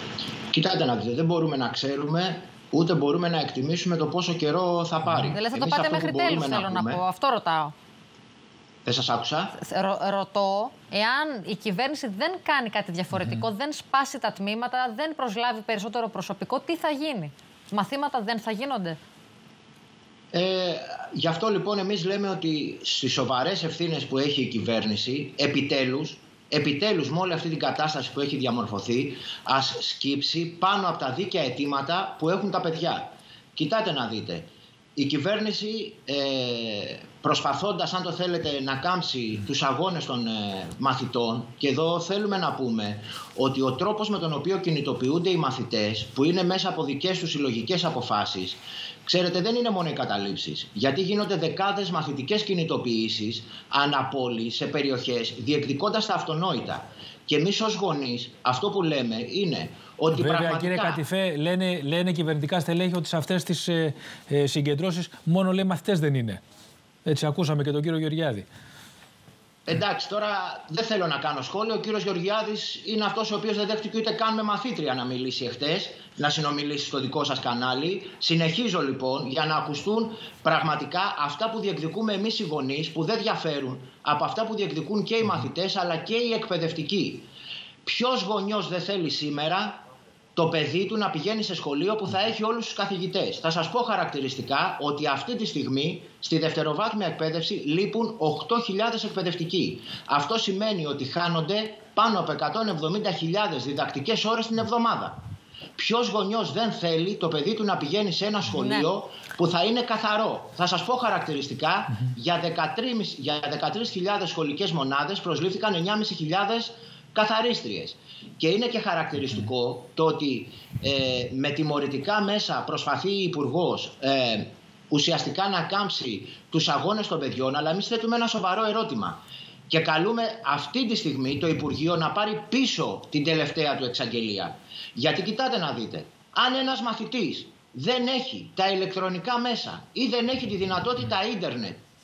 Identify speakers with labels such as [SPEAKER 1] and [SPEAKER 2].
[SPEAKER 1] Κοιτάτε να δείτε, δεν μπορούμε να ξέρουμε ούτε μπορούμε να εκτιμήσουμε το πόσο καιρό θα πάρει.
[SPEAKER 2] Δηλαδή θα το
[SPEAKER 1] Εμείς
[SPEAKER 2] πάτε
[SPEAKER 1] αυτό
[SPEAKER 2] μέχρι
[SPEAKER 1] που μπορούμε
[SPEAKER 2] τέλου, θέλω να
[SPEAKER 1] πούμε-
[SPEAKER 2] πω. Αυτό ρωτάω.
[SPEAKER 1] Δεν σας άκουσα;
[SPEAKER 2] Ρω, ρωτώ, εάν η κυβέρνηση δεν κάνει κάτι διαφορετικό, δεν σπάσει τα τμήματα, δεν προσλάβει περισσότερο προσωπικό, τι θα γίνει; Μαθήματα δεν θα γίνονται;
[SPEAKER 1] Ε, γι' αυτό λοιπόν εμείς λέμε ότι στις σοβαρές ευθύνες που έχει η κυβέρνηση, επιτέλους, επιτέλους με όλη αυτή την κατάσταση που έχει διαμορφωθεί, ας σκύψει πάνω από τα δίκαια αιτήματα που έχουν τα παιδιά. Κοιτάτε να δείτε, η κυβέρνηση ε, προσπαθώντας αν το θέλετε να κάμψει τους αγώνες των ε, μαθητών και εδώ θέλουμε να πούμε ότι ο τρόπος με τον οποίο κινητοποιούνται οι μαθητές που είναι μέσα από δικές τους συλλογικές αποφάσεις Ξέρετε, δεν είναι μόνο οι καταλήψεις, γιατί γίνονται δεκάδες μαθητικές κινητοποιήσεις αναπόλη σε περιοχές, διεκδικώντας τα αυτονόητα. Και εμείς ως γονείς, αυτό που λέμε είναι ότι
[SPEAKER 3] Βέβαια,
[SPEAKER 1] πραγματικά...
[SPEAKER 3] κύριε Κατηφέ, λένε, λένε κυβερνητικά στελέχη ότι σε αυτές τις ε, ε, συγκεντρώσεις μόνο λέει μαθητέ δεν είναι. Έτσι, ακούσαμε και τον κύριο Γεωργιάδη.
[SPEAKER 1] Εντάξει, τώρα δεν θέλω να κάνω σχόλιο. Ο κύριος Γεωργιάδης είναι αυτός ο οποίος δεν δέχτηκε ούτε καν με μαθήτρια να μιλήσει εχθές, να συνομιλήσει στο δικό σας κανάλι. Συνεχίζω λοιπόν για να ακουστούν πραγματικά αυτά που διεκδικούμε εμείς οι γονείς, που δεν διαφέρουν από αυτά που διεκδικούν και οι μαθητές αλλά και οι εκπαιδευτικοί. Ποιος γονιός δεν θέλει σήμερα το παιδί του να πηγαίνει σε σχολείο που θα έχει όλους τους καθηγητές. Θα σας πω χαρακτηριστικά ότι αυτή τη στιγμή στη δευτεροβάθμια εκπαίδευση λείπουν 8.000 εκπαιδευτικοί. Αυτό σημαίνει ότι χάνονται πάνω από 170.000 διδακτικές ώρες την εβδομάδα. Ποιος γονιός δεν θέλει το παιδί του να πηγαίνει σε ένα σχολείο που θα είναι καθαρό; Θα σας πω χαρακτηριστικά, για 13.000 για 13.000 σχολικές μονάδες προσλήφθηκαν 9.500 καθαρίστριες. Και είναι και χαρακτηριστικό το ότι ε, με τιμωρητικά μέσα προσπαθεί η υπουργός ε, ουσιαστικά να κάμψει τους αγώνες των παιδιών, αλλά εμείς θέτουμε ένα σοβαρό ερώτημα. Και καλούμε αυτή τη στιγμή το Υπουργείο να πάρει πίσω την τελευταία του εξαγγελία. Γιατί κοιτάτε να δείτε, αν ένας μαθητής δεν έχει τα ηλεκτρονικά μέσα ή δεν έχει τη δυνατότητα ίντερνετ